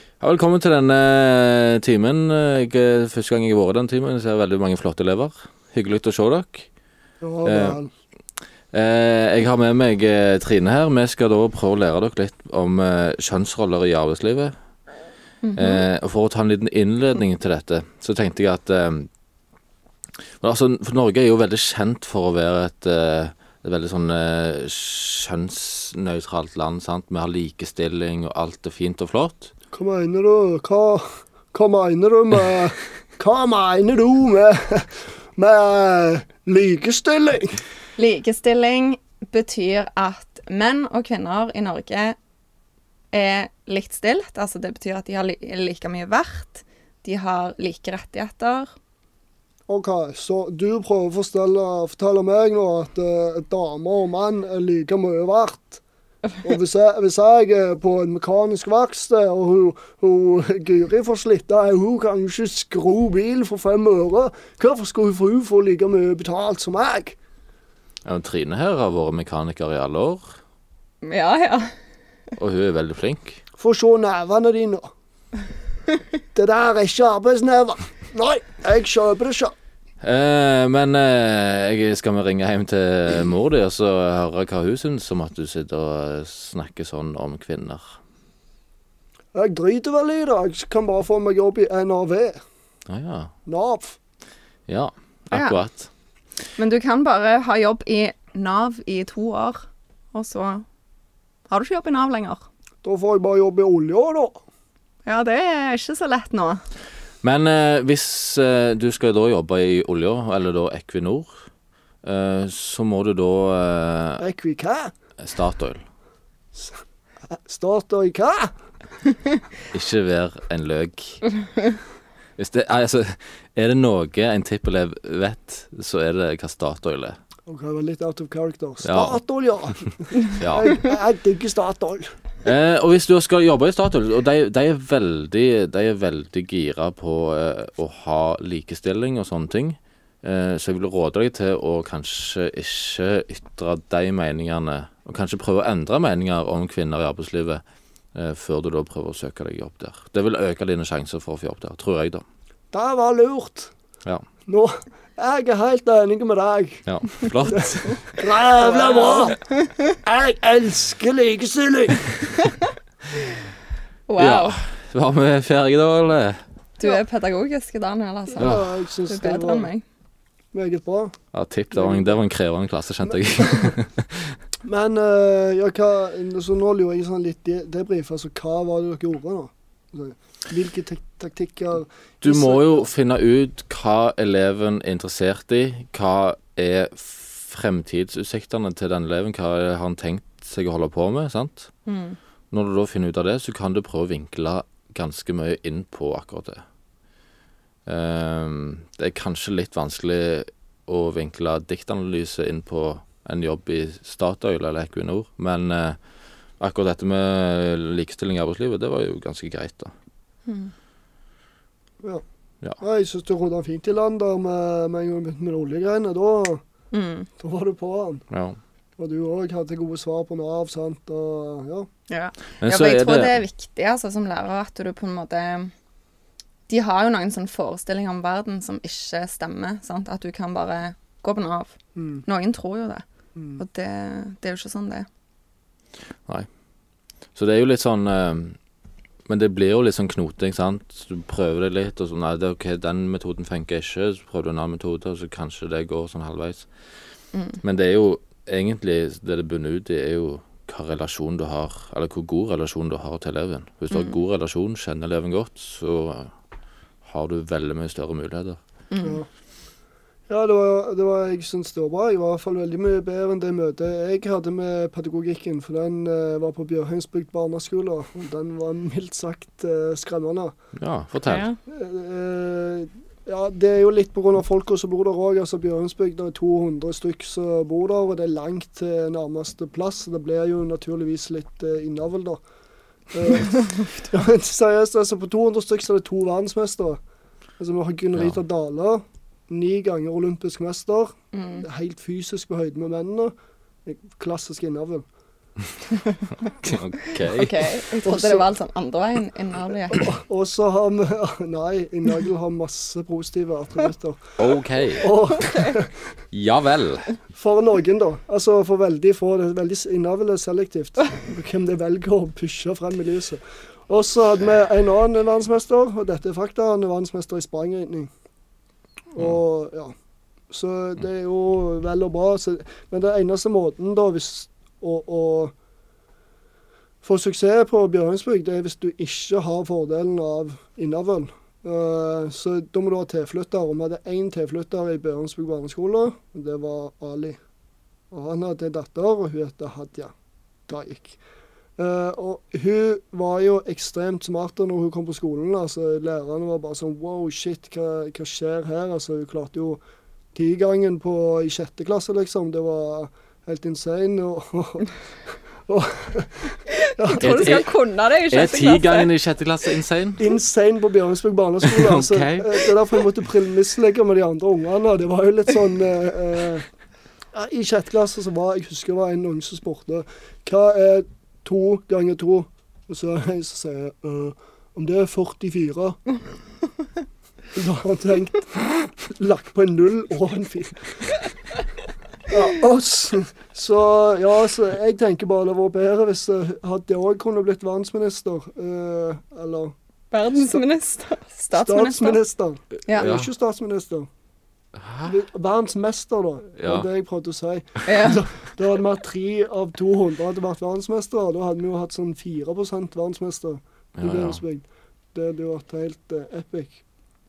Ja, velkommen til denne eh, timen. Jeg, eh, første gang jeg har vært i den timen. Jeg ser veldig mange flotte elever. Hyggelig å se dere. Ja, Eh, vel. Eh, jeg har med meg eh, Trine her. Vi skal da prøve å lære dere litt om eh, kjønnsroller i arbeidslivet. eh, og For å ta en liten innledning til dette, så tenkte jeg at eh, men altså, For Norge er jo veldig kjent for å være et, eh, et veldig sånn eh, kjønnsnøytralt land. sant? Vi har likestilling, og alt er fint og flott. Hva mener du? Hva, hva mener du med Hva mener du med, med likestilling? Likestilling betyr at menn og kvinner i Norge er likt stilt. Altså det betyr at de har li like mye verdt. De har like rettigheter. OK, så du prøver å fortelle, fortelle meg nå at eh, damer og mann er like mye verdt. Og hvis jeg, hvis jeg er på en mekanisk verksted, og hun, hun Guri får slitte Hun kan jo ikke skru bil for fem øre. Hvorfor skal hun få, hun få like mye betalt som meg? Ja, men Trine her har vært mekaniker i alle år. Ja, ja. Og hun er veldig flink. Få se nevene dine. Det der er ikke arbeidsnever. Nei, jeg kjøper det ikke. Eh, men eh, jeg skal vi ringe hjem til mor di og så høre hva hun syns om at du sitter og snakker sånn om kvinner. Jeg driter vel i det. Jeg kan bare få meg jobb i NAV. Ah, ja. Nav. ja, akkurat. Men du kan bare ha jobb i Nav i to år, og så har du ikke jobb i Nav lenger. Da får jeg bare jobb i olja, da. Ja, det er ikke så lett nå. Men eh, hvis eh, du skal da jobbe i olja, eller da Equinor, eh, så må du da eh, Rekvi hva? Statoil. Starter i hva? Ikke vær en løk. Hvis det, altså, er det noe en tippelev vet, så er det hva Statoil er. Ok, det var litt out of character. Ja. Statoil, ja. Ja. Jeg, jeg digger Statoil. Eh, og hvis du skal jobbe i Statoil, og de, de er veldig De er veldig gira på eh, å ha likestilling og sånne ting, eh, så jeg vil råde deg til å kanskje ikke ytre de meningene, og kanskje prøve å endre meninger om kvinner i arbeidslivet, eh, før du da prøver å søke deg jobb der. Det vil øke dine sjanser for å få jobb der, tror jeg, da. Det var lurt. Ja. Nå Jeg er helt enig med deg. ja. Flott. Rævla bra! Jeg elsker likestilling! Wow. Ja. Var vi ferdige da, eller? Du er pedagogisk, Daniel, altså. Ja, jeg Du syns er det bedre enn var meg. meget bra. Ja, tipp. Det var en, det var en krevende klasse, kjente jeg. Men eh, ja, hva, så nå lurer jeg sånn litt de- debrief. Altså, hva var det dere gjorde nå? Altså, Hvilke tek taktikker Du må jo finne ut hva eleven er interessert i. Hva er fremtidsutsiktene til den eleven? Hva har han tenkt seg å holde på med? sant? Mm. Når du da finner ut av det, så kan du prøve å vinkle ganske mye inn på akkurat det. Ehm, det er kanskje litt vanskelig å vinkle diktanalyse inn på en jobb i Statoil eller Equinor, men eh, akkurat dette med likestilling i arbeidslivet, det var jo ganske greit, da. Mm. Ja. Ja. Ja, jeg syns du rodde fint i land der med, med en gang du begynte med de oljegreiene. Da, Mm. da var du på han. Ja. Og du òg hadde gode svar på Nav, sant. Og ja. Ja. Men ja, så for jeg er tror det... det er viktig altså, som lærer at du på en måte De har jo noen sånn forestillinger om verden som ikke stemmer. Sant? At du kan bare gå på Nav. Mm, Noen tror jo det, mm. og det, det er jo ikke sånn det er. Så det er jo litt sånn eh, Men det blir jo litt sånn knoting, sant. Du prøver det litt, og så nei, det er OK, den metoden funker ikke. Så prøver du en annen metode, og så kanskje det går sånn halvveis. Mm. Men det er jo egentlig det det bunner ut i, er jo hva relasjon du har, eller hvor god relasjon du har til eleven. Hvis du Mm. har god relasjon, kjenner eleven godt, så har du veldig mye større muligheter. Ja, ja det, var, det var jeg syns det var bra. Jeg var i hvert fall veldig mye bedre enn det møtet jeg hadde med pedagogikken. For den eh, var på Bjørheimsbygd barneskole, og den var mildt sagt eh, skremmende. Ja, fortell. Eh, ja, det er jo litt pga. folka som bor der òg. Altså Bjørheimsbygd det er 200 stykk som bor der, og det er langt til nærmeste plass. Så det blir jo naturligvis litt eh, innavl, da. Eh, ja, men seriøst, altså på 200 stykk så er det to verdensmestere. Altså vi har Gunn Rita Dale, ni ganger olympisk mester. Mm. Helt fysisk på høyde med mennene. Klassisk innavl. OK. OK. Jeg trodde Også- det var litt sånn andre veien innover det gikk. Og så har vi Nei, innavl har masse positive attributter. OK. Og Ja vel. For noen, da. Altså for veldig få. Det er veldig innavlet selektivt hvem de velger å pushe frem i lyset. Og så hadde vi en annen verdensmester, og dette er fakta. Han er verdensmester i sprangridning. Og ja. Så det er jo vel og bra. Så, men den eneste måten da hvis å, å få suksess på Bjørhønsbygd, det er hvis du ikke har fordelen av innavl. Eh, så da må du ha tilflytter. Og vi hadde én tilflytter i Bjørnsbygd barneskole, og det var Ali. Og han hadde en datter, og hun het Hadia Daik. Eh, og hun var jo ekstremt smart når hun kom på skolen. altså Lærerne var bare sånn Wow, shit, hva, hva skjer her? Altså, hun klarte jo tigangen på- i sjette klasse, liksom. Det var helt insane. Og, og, Jeg tror du skal kunne det i Er sjette ti klasse. gangen i sjette klasse insane? insane på Bjørnsberg barneskole. altså, Ok. eh, Det er derfor jeg måtte premisslegge med de andre ungene. Det var jo litt sånn eh, eh, ja, I sjette klasse så var jeg husker det var en unge som spurte hva er to ganger to? Og så er jeg som sier jeg, «Øh, om det er 44. Da har han tenkt lagt på en null og en fire. Ja, og så, så ja, så jeg tenker bare det var bedre hvis jeg hadde òg kunne blitt verdensminister. eh, eller Verdensminister. Statsminister. statsminister. Ja. Jeg er ikke statsminister. Verdensmester, da. Det Ja. var det jeg prøvde å si. Ja. Da hadde vi hatt tre av 200 hadde vært verdensmestere. Da hadde vi jo hatt sånn 4 verdensmester i Ja, ja. Bjørnsbygd. Det hadde jo vært helt eh, epic.